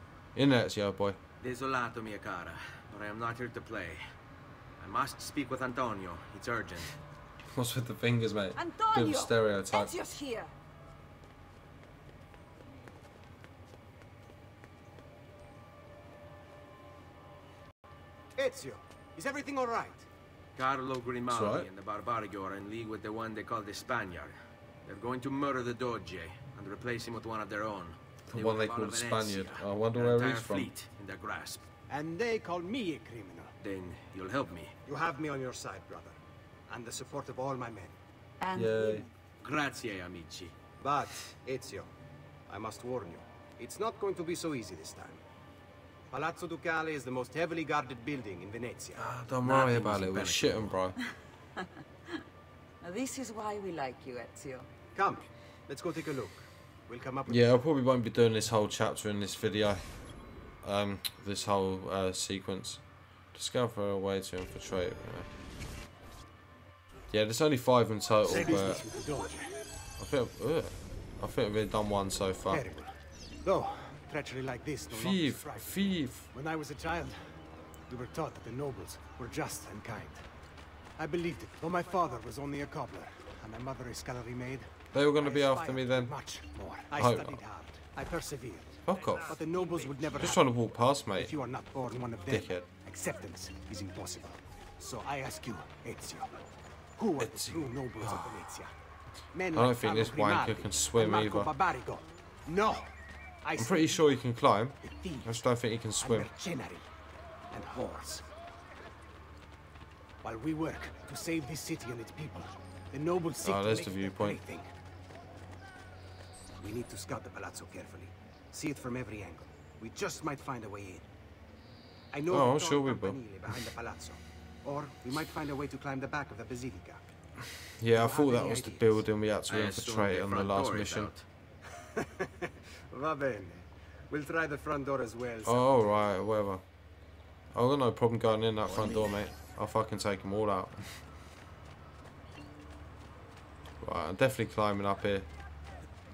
In there, it's your boy. Desolato, mia cara, but I am not here to play. I must speak with Antonio. It's urgent. What's with the fingers, mate? Bit Antonio! of stereotype. Ezio's here! Ezio, is everything all right? Carlo Grimaldi right. and the Barbarigo are in league with the one they call the Spaniard. They're going to murder the Doge and replace him with one of their own. The They one they call all the Spaniard. I wonder where he's from. fleet in their grasp. And they call me a criminal. Then you'll help me. You have me on your side, brother. And the support of all my men. And Yay. Grazie, amici. But, Ezio, I must warn you, it's not going to be so easy this time. Palazzo Ducale is the most heavily guarded building in Venezia. Ah, Don't worry about it. We're shitting, bro. Now this is why we like you, Ezio. Come, let's go take a look. We'll come up with Yeah, I probably won't be doing this whole chapter in this video. Um, this whole uh, sequence. Discover a way to infiltrate. Yeah, there's only five in total, Say but business with the Doge. I think ugh, I think we've done one so far. Terrible. Though, treachery like this no Thief, thief. When I was a child, we were taught that the nobles were just and kind. I believed it, though my father was only a cobbler, and my mother a scullery maid. They were going to be after me then. Much more. I Hope studied hard. I persevered. Fuck off. But the nobles would never Just trying to walk past, mate. If you are not born one of them, Dickhead. acceptance is impossible. So I ask you, Ezio, who are the true nobles of Venezia? Men I don't like think this wanker can swim either. Barbarigo. No! I I'm pretty sure you can climb. I just don't think you can swim. and whores. While we work to save this city and its people, the nobles ah, seek Oh, to there's make the viewpoint. thing. We need to scout the palazzo carefully, see it from every angle. We just might find a way in. I know Oh, I'm sure we Don will. Campanile behind the palazzo. Or we might find a way to climb the back of the Basilica. Yeah, I thought that any was the building we had to infiltrate on the last mission. Va bene. We'll try the front door as well. Oh, right, whatever. I've got no problem going in that front door, mate. I'll fucking take them all out. right, I'm definitely climbing up here.